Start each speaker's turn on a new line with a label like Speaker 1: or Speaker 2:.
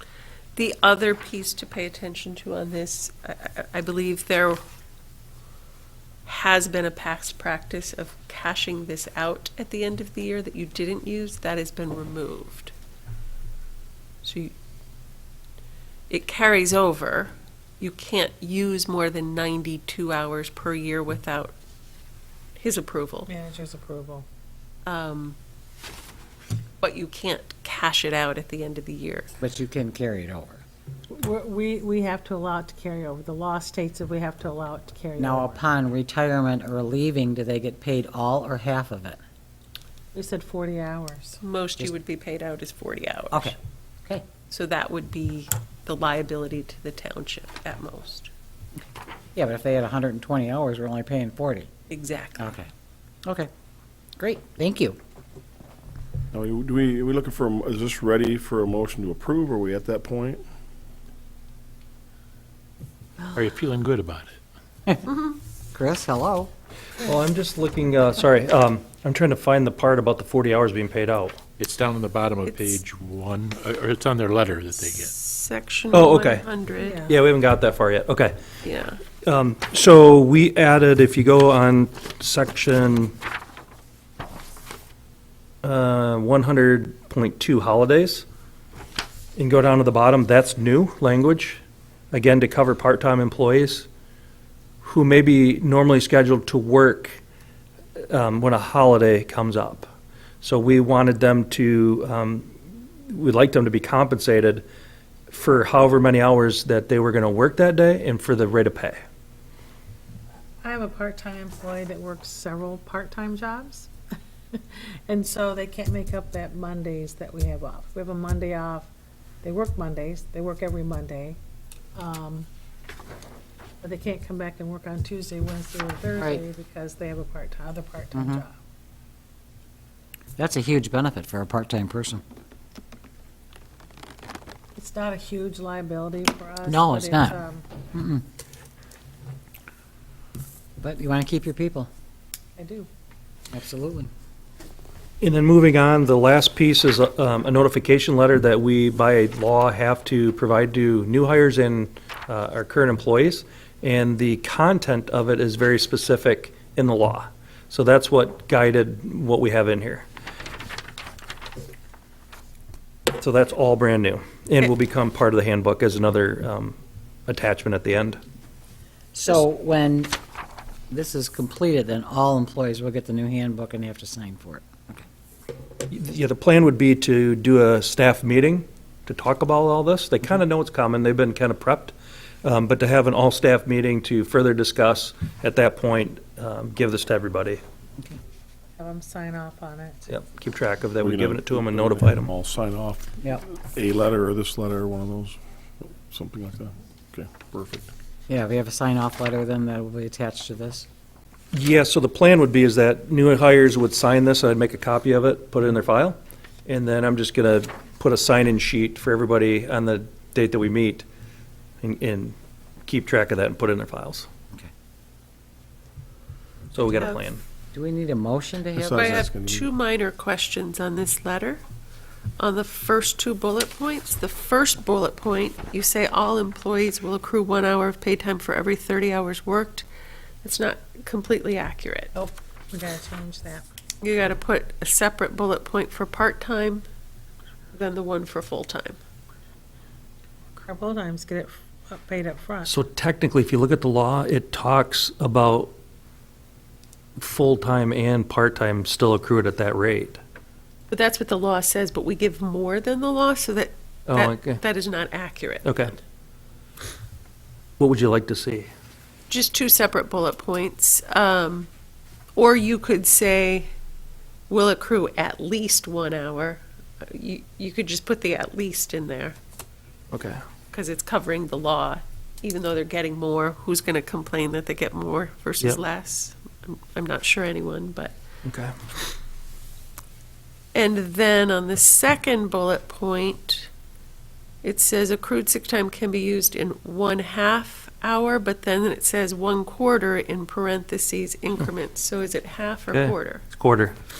Speaker 1: The other piece to pay attention to on this, I- I- I believe there has been a past practice of cashing this out at the end of the year that you didn't use, that has been removed. So you- it carries over. You can't use more than 92 hours per year without his approval.
Speaker 2: Manager's approval.
Speaker 1: Um, But you can't cash it out at the end of the year.
Speaker 3: But you can carry it over.
Speaker 2: We're- We, we have to allow it to carry over. The law states that we have to allow it to carry
Speaker 3: Now, uh,
Speaker 2: over.
Speaker 3: upon retirement or leaving, do they get paid all or half of it?
Speaker 2: We said 40 hours.
Speaker 1: Most you
Speaker 3: Just-
Speaker 1: would be paid out is 40 hours.
Speaker 3: Okay, okay.
Speaker 1: So that would be the liability to the township at most.
Speaker 3: Yeah, but if they had 120 hours, we're only paying 40.
Speaker 1: Exactly.
Speaker 3: Okay. Okay, great, thank you.
Speaker 4: Now, we- do we, are we looking for, a mo- is this ready for a motion to approve? Are we at that point?
Speaker 5: Are you feeling good about it?
Speaker 3: Chris, hello?
Speaker 6: Well, I'm just looking, uh, sorry, um, I'm trying to find the part about the 40 hours being paid out.
Speaker 5: It's down on the bottom of
Speaker 1: It's-
Speaker 5: page one, or or it's on their letter that they get.
Speaker 1: Section
Speaker 6: Oh, okay.
Speaker 1: 100,
Speaker 6: Yeah, we haven't got that far yet, okay.
Speaker 1: yeah.
Speaker 6: So we added, if you go on section uh, 100.2 holidays, and go down to the bottom, that's new language, again, to cover part-time employees who may be normally scheduled to work um, when a holiday comes up. So we wanted them to, um, we'd like them to be compensated for however many hours that they were going to work that day and for the rate of pay.
Speaker 2: I have a part-time employee that works several part-time jobs. And so they can't make up that Mondays that we have off. We have a Monday off. They work Mondays. They work every Monday. Um, But they can't come back and work on Tuesday, Wednesday, or Thursday because they have a part, other part-time
Speaker 3: Mm-hmm.
Speaker 2: job.
Speaker 3: That's a huge benefit for a part-time person.
Speaker 2: It's not a huge liability for us.
Speaker 3: No,
Speaker 2: but
Speaker 3: it's not.
Speaker 2: um,
Speaker 3: But you want to keep your people,
Speaker 2: I do.
Speaker 3: absolutely.
Speaker 6: And then moving on, the last piece is a um, a notification letter that we by law have to provide to new hires and uh, our current employees. And the content of it is very specific in the law. So that's what guided what we have in here. So that's all brand new and will become part of the handbook as another um, attachment at the end.
Speaker 3: So when this is completed, then all employees will get the new handbook and they have to sign for it. Okay.
Speaker 6: Yeah, the plan would be to do a staff meeting to talk about all this. They kind of know it's coming, they've been kind of prepped. Um, But to have an all-staff meeting to further discuss, at that point, um, give this to everybody.
Speaker 2: Have them sign off on it.
Speaker 6: Yep, keep track of that,
Speaker 4: We're
Speaker 6: we've
Speaker 4: gonna-
Speaker 6: given it to them and
Speaker 4: we're gonna
Speaker 6: notified
Speaker 4: have
Speaker 6: them.
Speaker 4: All sign off,
Speaker 3: Yep.
Speaker 4: a letter or this letter, one of those, something like that. Okay, perfect.
Speaker 3: Yeah, we have a sign-off letter then that will be attached to this.
Speaker 6: Yeah, so the plan would be is that new hires would sign this, I'd make a copy of it, put it in their file, and then I'm just going to put a sign-in sheet for everybody on the date that we meet and- and keep track of that and put it in their files.
Speaker 3: Okay.
Speaker 6: So we got a
Speaker 1: Yeah.
Speaker 6: plan.
Speaker 3: Do we need a motion to
Speaker 4: Yes,
Speaker 3: have?
Speaker 4: I
Speaker 1: I
Speaker 4: was
Speaker 1: have
Speaker 4: asking you.
Speaker 1: two minor questions on this letter. On the first two bullet points, the first bullet point, you say all employees will accrue one hour of pay time for every 30 hours worked. It's not completely accurate.
Speaker 2: We gotta change that.
Speaker 1: You got to put a separate bullet point for part-time than the one for full-time.
Speaker 2: Our bowl times get it f- up- paid up front.
Speaker 6: So technically, if you look at the law, it talks about full-time and part-time still accrued at that rate.
Speaker 1: But that's what the law says, but we give more than the law, so that,
Speaker 6: Oh, okay,
Speaker 1: that, that is not accurate.
Speaker 6: okay. What would you like to see?
Speaker 1: Just two separate bullet points. Um, or you could say, will accrue at least one hour. You, you could just put the at least in there,
Speaker 6: Okay.
Speaker 1: because it's covering the law. Even though they're getting more, who's going to complain that they get more versus
Speaker 6: Yep.
Speaker 1: less? I'm, I'm not sure anyone, but.
Speaker 6: Okay.
Speaker 1: And then on the second bullet point, it says accrued sick time can be used in one half hour, but then it says one quarter in parentheses increments. So is it half or
Speaker 6: Okay.
Speaker 1: quarter?
Speaker 6: It's quarter.